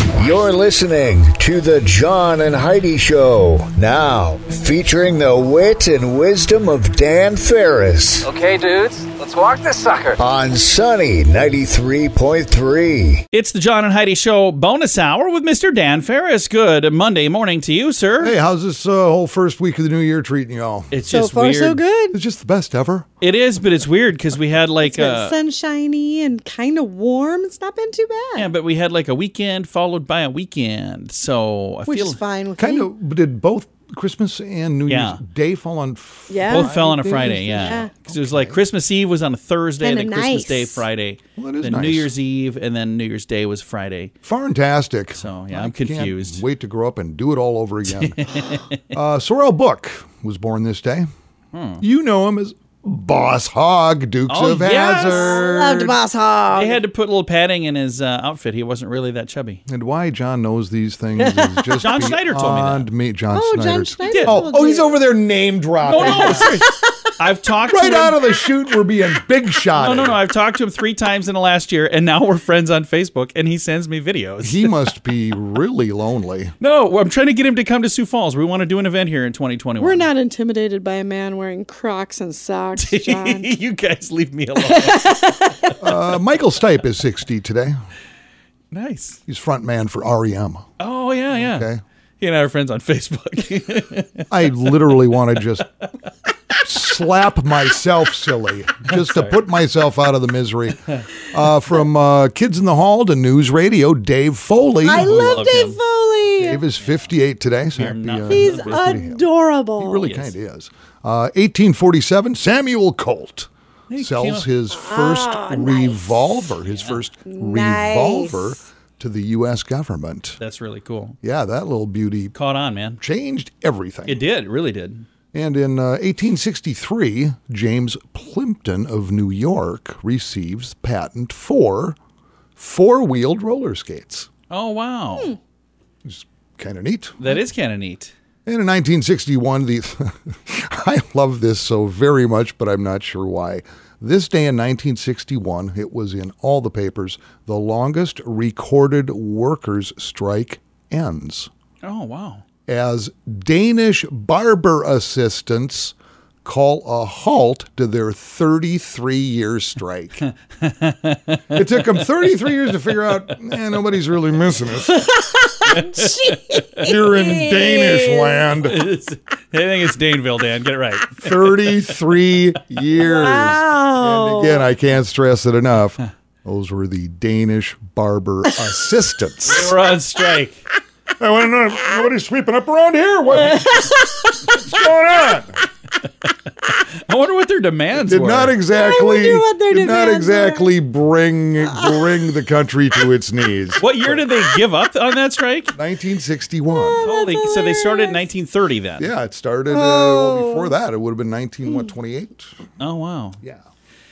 You're listening to The John and Heidi Show, now featuring the wit and wisdom of Dan Ferris Okay, dudes, let's walk this sucker. on Sunny 93.3. It's the John and Heidi Show bonus hour with Mr. Dan Ferris. Good Monday morning to you, sir. Hey, how's this uh, whole first week of the new year treating y'all? It's So just far, weird. so good. It's just the best ever. It is, but it's weird because we had like uh, It's been a sunshiny and kind of warm. It's not been too bad, yeah, but we had like a weekend followed by a weekend. So I which feel is fine with Kind me. of did both Christmas and New Yeah. Year's Day fall on f- Yeah. both fell on a Friday, Friday. Thursday? Yeah, Yeah. because it was like Christmas Eve was on a Thursday, and then Kinda Christmas nice. Day Friday, Well, that is then New nice. Year's Eve, and then New Year's Day was Friday. Fantastic. So, yeah, I'm can't confused. wait to grow up and do it all over again. uh, Sorrel Book was born this day. You know him as Boss Hog, Dukes Hmm. Oh, of yes. Hazard. Loved Boss Hog. They had to put a little padding in his uh, outfit. He wasn't really that chubby. And why John knows these things is just John Schneider told me that. beyond me. John oh, Schneider. John Schneider. did. Oh, oh, he's over there name dropping. Oh no, sorry. I've talked to Right him. out of the chute, we're being big shot. no, no, no. I've talked to him three times in the last year, and now we're friends on Facebook, and he sends me videos. He must be really lonely. No, I'm trying to get him to come to Sioux Falls. We want to do an event here in 2021. We're not intimidated by a man wearing Crocs and socks, John. you guys leave me alone. Uh, Michael Stipe is 60 today. nice. He's front man for REM. Oh yeah, yeah. Okay. He and I are friends on Facebook. I literally want to just slap myself silly just to put myself out of the misery. Uh, from uh, Kids in the Hall to News Radio, Dave Foley. I love, love Dave him. Foley. Dave is 58 today. So happy, not uh, he's birthday to him. adorable. He really kind of is. Uh, 1847, Samuel Colt sells his first revolver, his first revolver to the U.S. government. That's really cool. Yeah, that little beauty Caught on, man. changed everything. It did. It really did. And in uh, 1863, James Plimpton of New York receives patent for four-wheeled roller skates. Oh wow, Hmm. Kind of neat. that is kind of neat. And in 1961, the I love this so very much, but I'm not sure why. This day in 1961, it was in all the papers, the longest recorded workers' strike ends Oh wow. as Danish barber assistants call a halt to their 33 year strike. it took them 33 years to figure out, eh, nobody's really missing us. You're in Danish land. I think it's Daneville, Dan. Get it right. 33 years. Wow. And again, I can't stress it enough. Those were the Danish barber assistants. We're on strike. I want to know nobody's sweeping up around here. What- what's going on? I wonder what their demands did were. not exactly wonder what their did not demands exactly bring bring the country to its knees. what year did they give up on that strike? Oh, 1961. Holy, so they started in 1930 then. Yeah, it started uh, well, Oh. before that. It would have been 1928. Oh wow. Yeah.